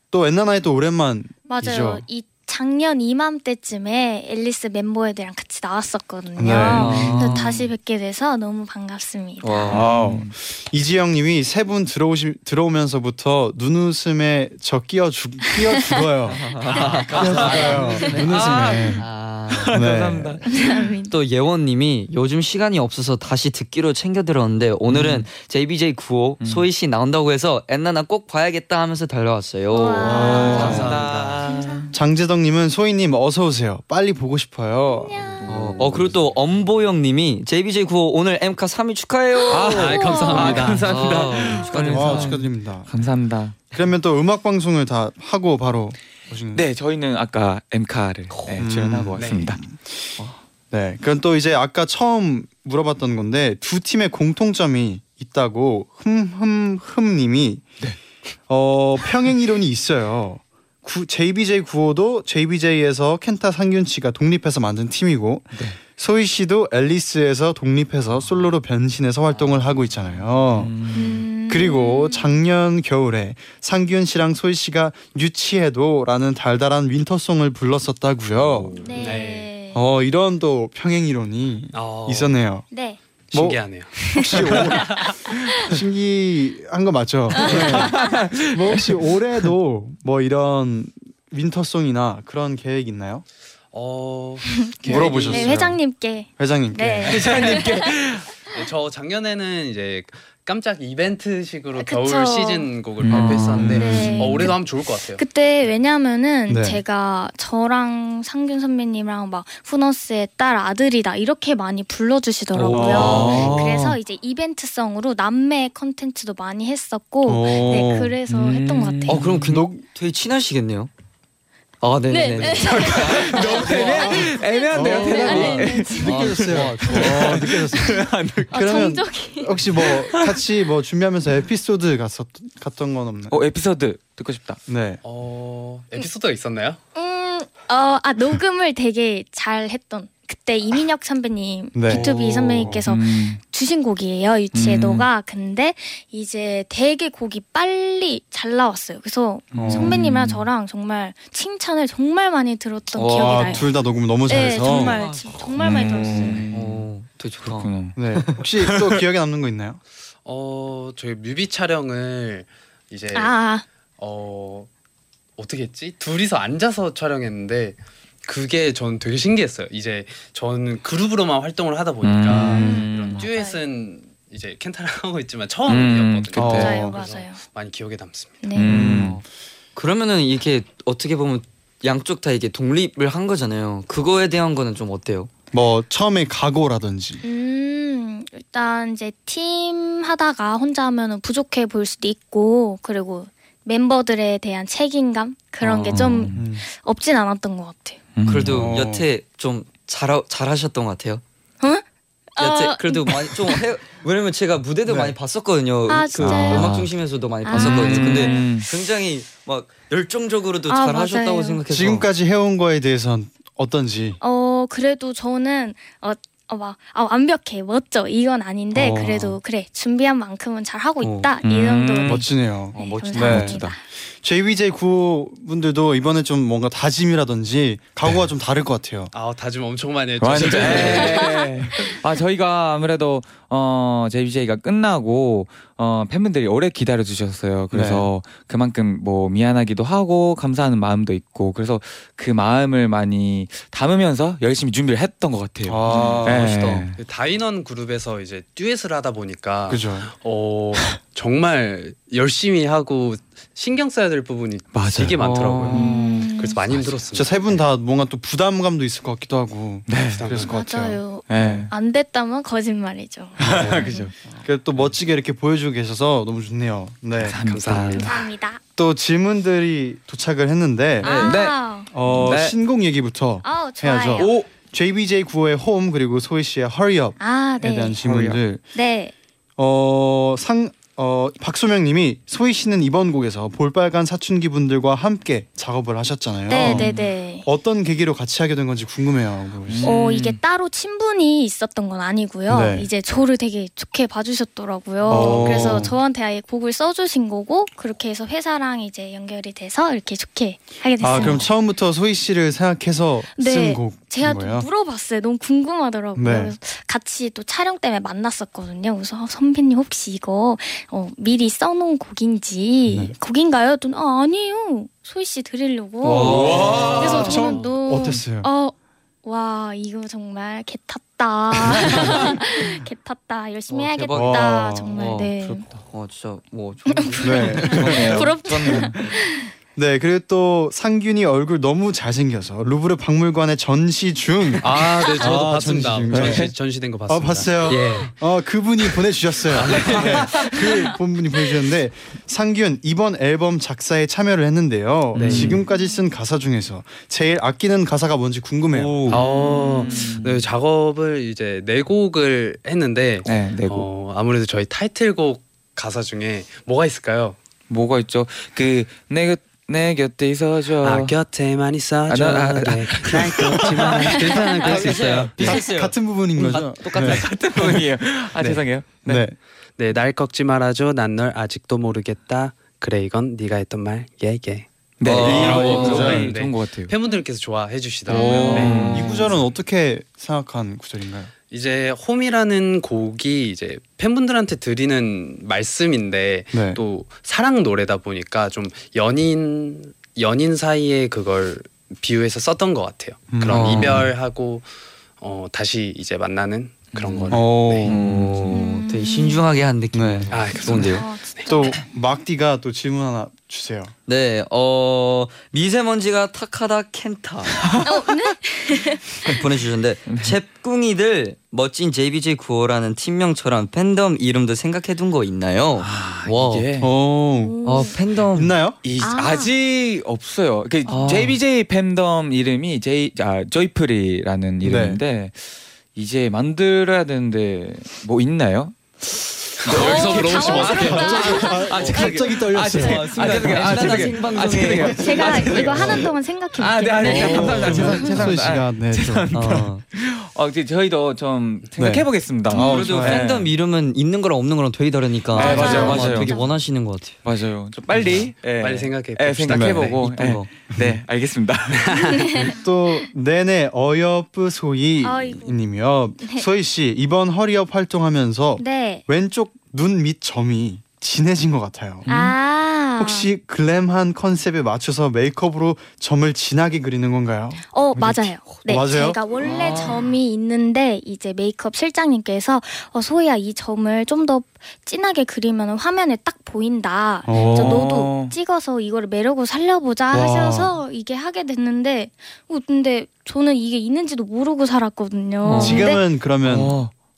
또 엔나나에 또 오랜만 맞아요. 이죠. 이 작년 이맘때쯤에 앨리스 멤버 애들이랑 같이 나왔었거든요. 네. 그래서 아. 다시 뵙게 돼서 너무 어. 반갑습니다. 와우. 이지영님이 세 분 들어오시 들어오면서부터 눈웃음에 저 끼어 죽 끼어 죽어요. 끼어 죽어요. 눈웃음에. 네. 아. 감사합니다. 감사합니다. 또 예원님이 요즘 시간이 없어서 다시 듣기로 챙겨 들었는데 오늘은 JBJ 95 음. 소희 씨 나온다고 해서 엔나나 꼭 봐야겠다 하면서 달려왔어요. 와. 감사합니다. 장재덕님은 소희님 어서 오세요. 빨리 보고 싶어요. 어, 어, 그리고 또 엄보영님이 JBJ 95 오늘 엠카 3위 축하해요. 아, 감사합니다. 아, 감사합니다. 아, 와 축하드립니다. 축하드립니다. 감사합니다. 그러면 또 음악 방송을 다 하고 바로 오신 네, 저희는 아까 엠카를 음. 네, 출연하고 왔습니다. 네. 그럼 또 이제 아까 처음 물어봤던 건데 두 팀의 공통점이 있다고 흠흠흠님이 어 평행 이론이 있어요. 구, JBJ 95도 JBJ에서 켄타 상균 씨가 독립해서 만든 팀이고 소희 씨도 앨리스에서 독립해서 솔로로 변신해서 활동을 하고 있잖아요. 음. 음. 그리고 작년 겨울에 상균 씨랑 소희 씨가 유치해도라는 달달한 윈터송을 불렀었다고요. 네. 네. 어 이런 또 평행 이론이 어, 있었네요. 뭐- 신기하네요. 혹시 올... 신기한 거 맞죠? 네. 뭐 혹시 올해도 뭐 이런 윈터송이나 그런 계획 있나요? 어, 물어보셨어요. 네, 회장님께. 회장님께. 네. 회장님께. 네. 저 작년에는 이제 깜짝 이벤트식으로 아, 그쵸. 겨울 시즌 곡을 음. 발표했었는데 네. 어, 올해도 하면 좋을 것 같아요. 그때 왜냐면은 네. 제가 저랑 상균 선배님이랑 막 후너스의 딸 아들이다 이렇게 많이 오. 불러주시더라고요. 그래서 이제 이벤트성으로 남매 컨텐츠도 많이 했었고 오. 네 그래서 했던 것 같아요. 어 그럼 녹- 그 되게 친하시겠네요. 아 네네네. 네, 애매한데요, 어, 네, 대답이. 어, 아니, 아니, 느껴졌어요. 어, 느껴졌어요. 아, 그러면 정적이 혹시 뭐 같이 뭐 준비하면서 에피소드 갔었 갔던 건 없나요? 어 에피소드 듣고 싶다. 네. 어, 에피소드가 있었나요? 음, 음어아 녹음을 되게 잘 했던 그때 이민혁 선배님 네. B2B 선배님께서 음. 주신 곡이에요 음. 유치에도가 근데 이제 되게 곡이 빨리 잘 나왔어요. 그래서 선배님이랑 저랑 정말 칭찬을 정말 많이 들었던 기억이 나요. 와둘 다 녹음 너무 네, 잘해서. 정말 지- 정말 음. 많이 음. 들었어요. 오 되게 좋다. 그렇구나. 네. 혹시 또 기억에 남는 거 있나요? 어, 저희 뮤비 촬영을 이제 아, 어 어떻게 했지? 둘이서 앉아서 촬영했는데 그게 전 되게 신기했어요. 이제 전 그룹으로만 활동을 하다 보니까 음. 이런 듀엣은 이제 켄타랑 하고 있지만 처음이었거든요. 음, 맞아요, 어, 그래서 맞아요. 많이 기억에 남습니다. 네. 음. 그러면은 이게 어떻게 보면 양쪽 다 이게 독립을 한 거잖아요. 그거에 대한 거는 좀 어때요? 뭐 처음에 각오라든지. 음, 일단 이제 팀 하다가 혼자 하면은 부족해 보일 수도 있고 그리고 멤버들에 대한 책임감 그런 게 좀 음. 없진 않았던 것 같아요. 음. 그래도 어. 여태 좀 잘하, 잘하셨던 것 같아요. 응? 여태 어. 그래도 많이 좀 해, 왜냐면 제가 무대도 네. 많이 봤었거든요. 아, 그 진짜요? 음악 중심에서도 많이 아. 봤었거든요. 근데 음. 굉장히 막 열정적으로도 아, 잘하셨다고 맞아요. 생각해서 지금까지 해온 거에 대해선 어떤지. 어 그래도 저는 어. 어, 막, 아, 완벽해, 멋져, 이건 아닌데, 어. 그래도, 그래, 준비한 만큼은 잘하고 어. 있다, 이 음. 정도. 네, 멋지네요. 네, 멋지다. 감사합니다. JBJ 구분들도 이번에 좀 뭔가 다짐이라든지 각오가 좀 다를 것 같아요. 아 다짐 엄청 많이 네. 했죠. 완전. 진짜. 에이. 아 저희가 아무래도 어 JBJ가 끝나고 어 팬분들이 오래 기다려 주셨어요. 그래서 그만큼 뭐 미안하기도 하고 감사하는 마음도 있고 그래서 그 마음을 많이 담으면서 열심히 준비를 했던 것 같아요. 아, 네. 멋있다. 그 다인원 그룹에서 이제 듀엣을 하다 보니까 그죠. 어 정말 열심히 하고 신경 써야 될 부분이 맞아요. 되게 많더라고요. 어. 음, 음, 그래서 많이 힘들었습니다. 진짜 세 분 다 뭔가 또 부담감도 있을 것 같기도 하고. 네. 그랬을 것 같아요. 맞아요. 네. 안 됐다면 거짓말이죠. 그죠. 그래도 또 멋지게 이렇게 보여주고 계셔서 너무 좋네요. 네. 감사합니다. 감사합니다. 또 질문들이 도착을 했는데 아, 어, 네. 신곡 얘기부터 아우, 네, 해야죠. 좋아요. 오! JBJ 구호의 홈 그리고 소희 씨의 Hurry Up에 아, 네. 대한 질문들. 네. 어, 상 어, 박소명 님이 소희 씨는 이번 곡에서 볼빨간 사춘기 분들과 함께 작업을 하셨잖아요. 네, 네, 네. 어떤 계기로 같이 하게 된 건지 궁금해요. 뭐, 어, 이게 따로 친분이 있었던 건 아니고요. 네. 어. 이제 저를 되게 좋게 봐주셨더라고요. 오. 그래서 저한테 아예 곡을 써주신 거고, 그렇게 해서 회사랑 이제 연결이 돼서 이렇게 좋게 하게 됐습니다. 아, 그럼 처음부터 소희 씨를 생각해서 쓴 네, 곡인 제가 거예요? 또 물어봤어요. 너무 궁금하더라고요. 네. 그래서 같이 또 촬영 때문에 만났었거든요. 그래서 어, 선배님 혹시 이거 어, 미리 써놓은 곡인지 네. 곡인가요? 또 아, 아니에요. 소희 씨 드리려고. 와. 그래서 처음 저는 또 어땠어요? 어, 와 이거 정말 개 탔다. 개 탔다. 열심히 와, 대박. 해야겠다. 와. 정말 와, 네. 부럽다. 어 진짜 뭐 어, 네. 부럽다. 네, 그리고 또 상균이 얼굴 너무 잘생겨서 루브르 박물관에 전시 중. 아, 네, 저도 아, 봤습니다. 전시 중이요? 전시, 전시된 거 아, 봤습니다. 봤어요. 예. 어, 그분이 아, 보내주셨어요. 네. 그 본분이 보내주셨는데 상균 이번 앨범 작사에 참여를 했는데요. 네. 지금까지 쓴 가사 중에서 제일 아끼는 가사가 뭔지 궁금해요. 아, 어, 네, 작업을 이제 네 곡을 했는데 네, 네 곡. 어, 아무래도 저희 타이틀곡 가사 중에 뭐가 있을까요? 뭐가 있죠? 그 내가 내 곁에 있어줘. 아 곁에만 있어줘 네. 아, 나- 아, 날 꺾지만 네. 괜찮아 그럴 수 있어요 네. 비슷했어요. 음, 같은 부분인 거죠? 똑같아요. 네. 같은 분이에요. 아 네. 죄송해요. 네. 네날 꺾지 말아줘 난 널 아직도 모르겠다 그래 이건 네가 했던 말 예예 네. 어, 이런 이 구절. 거 좋은 것 같아요. 팬분들께서 좋아해 주시더라고요 오. 네. 이 구절은 어떻게 생각한 구절인가요? 이제 홈이라는 곡이 이제 팬분들한테 드리는 말씀인데 네. 또 사랑 노래다 보니까 좀 연인 연인 사이에 그걸 비유해서 썼던 것 같아요. 음. 그런 어. 이별하고 어, 다시 이제 만나는 그런 음. 어. 거를. 오. 네. 오, 음. 되게 신중하게 한 느낌. 네. 아, 좋은데요. 아, 진짜. 또 막디가 또 질문 하나 주세요. 네, 어 미세먼지가 탁하다 켄타 어, 네. 보내주셨는데 잽꿍이들 멋진 JBJ 9호라는 팀명처럼 팬덤 이름도 생각해둔 거 있나요? 아, 와. 네. 이게 오. 어 팬덤 있나요? 이 아. 아. 직 없어요. 그 아. JBJ 팬덤 이름이 J 아 조이프리라는 이름인데 이제 만들어야 되는데 뭐 있나요? 여기서 어, 물어보시면 어떡해요? 당황스럽다. 아, 갑자기 떨렸어요. 아, 죄송해요. 아, 죄송해요. 제가 이거 하는 동안 생각해 아, 네, 볼게요. 아니, 어, 감사합니다. 죄송- 소희 죄송합니다. 씨가 네. 좀- 어. 어, 이제 저희도 좀 생각해 보겠습니다. 어, 그래도 좋아요. 팬덤 이름은 있는 거랑 없는 거랑 되게 다르니까 네, 맞아요, 아마 맞아요. 되게 원하시는 것 같아요. 맞아요. 좀 빨리 예. 빨리 생각해 예, 봅시다. 생각해보고 네, 이쁜 예. 거. 네, 알겠습니다. 또 네네 어여쁘 아이고. 소희님이요. 소희 씨 이번 허리업 활동하면서 네. 왼쪽 눈 밑 점이 진해진 것 같아요. 아. 음? 혹시 글램한 컨셉에 맞춰서 메이크업으로 점을 진하게 그리는 건가요? 어 맞아요. 네, 맞아요? 제가 원래 점이 있는데 이제 메이크업 실장님께서 어, 소희야 이 점을 좀 더 진하게 그리면 화면에 딱 보인다. 저 어. 어. 너도 찍어서 이거를 매력으로 살려보자 하셔서 이게 하게 됐는데 어, 근데 저는 이게 있는지도 모르고 살았거든요. 어. 근데 지금은 그러면 어.